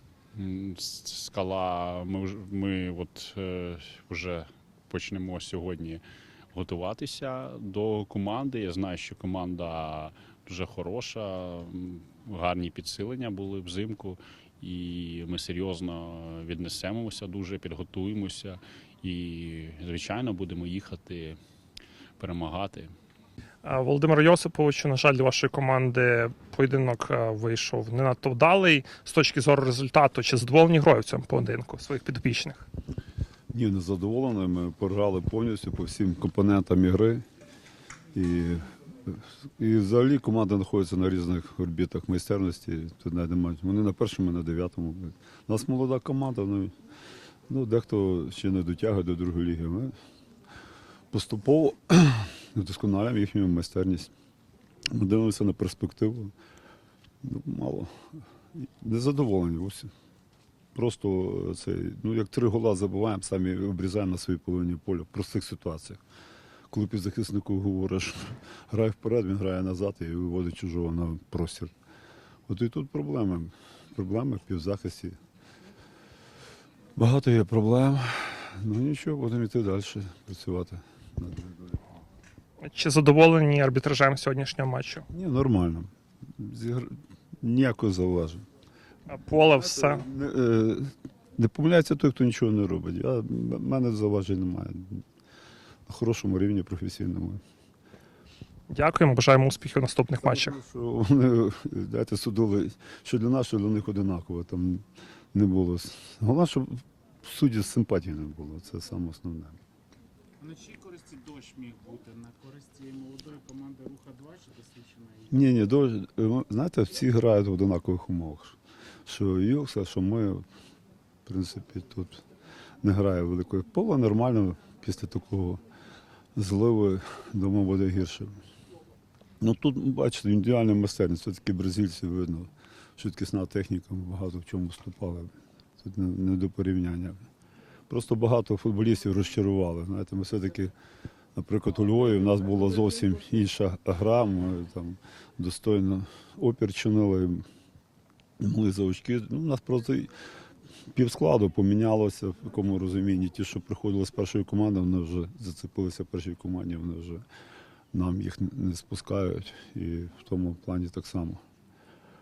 Скала, ми, ми от е, вже почнемо сьогодні готуватися до команди. Я знаю, що команда дуже хороша, гарні підсилення були взимку, і ми серйозно віднесемося, дуже підготуємося і, звичайно, будемо їхати перемагати. Володимир Йосиповичу, на жаль, для вашої команди поєдинок вийшов не надто вдалий з точки зору результату. Чи задоволені грою в цьому поєдинку своїх підопічних? Ні, не задоволений. Ми програли повністю по всім компонентам ігри. І, і взагалі команда знаходиться на різних орбітах майстерності. Тут навіть. Вони на першому, на дев'ятому. У нас молода команда, ну, ну дехто ще не дотягує до другої ліги. Ми поступово вдосконалюємо їхню майстерність. Ми дивимося на перспективу. Ну, мало. Незадоволені ось. Просто цей, ну як три гола забуваємо, самі обрізаємо на своїй половині поля в простих ситуаціях. Коли півзахиснику говориш, грай вперед, він грає назад і виводить чужого на простір. От і тут проблеми. Проблеми в півзахисті. Багато є проблем. Ну нічого, будемо йти далі працювати. Чи задоволені арбітражем сьогоднішнього матчу? Ні, нормально. Зігр... Ніякого зауваження. А Поле все. Не, е, не помиляється той, хто нічого не робить. В мене зауважень немає. На хорошому рівні професійному. Дякуємо, бажаємо успіхів в наступних матчах. Що вони дайте судили, що для нас, що для них одинаково. Там не було. Головне, щоб судді з симпатії не було. Це саме основне. На чиїй користі дощ міг бути? На користі молодої команди Руха 2 чи досвідченої? Ні, ні, до, знаєте, всі грають в одинакових умовах. Що Юкса, що ми, в принципі, тут не грає великої поле. Нормально після такого зливу, думаю, буде гірше. Ну тут, бачите, індивідуальна майстерність, все-таки бразильці видно, швидкісна техніка, багато в чому вступали. Тут не, до порівняння. Просто багато футболістів розчарували. Знаєте, ми все-таки Наприклад, у Львові в нас була зовсім інша гра. Ми там достойно опір чинили, могли за очки. Ну, нас просто півскладу помінялося, в такому розумінні. Ті, що приходили з першої команди, вони вже зацепилися в першій команді, вони вже нам їх не спускають. І в тому плані так само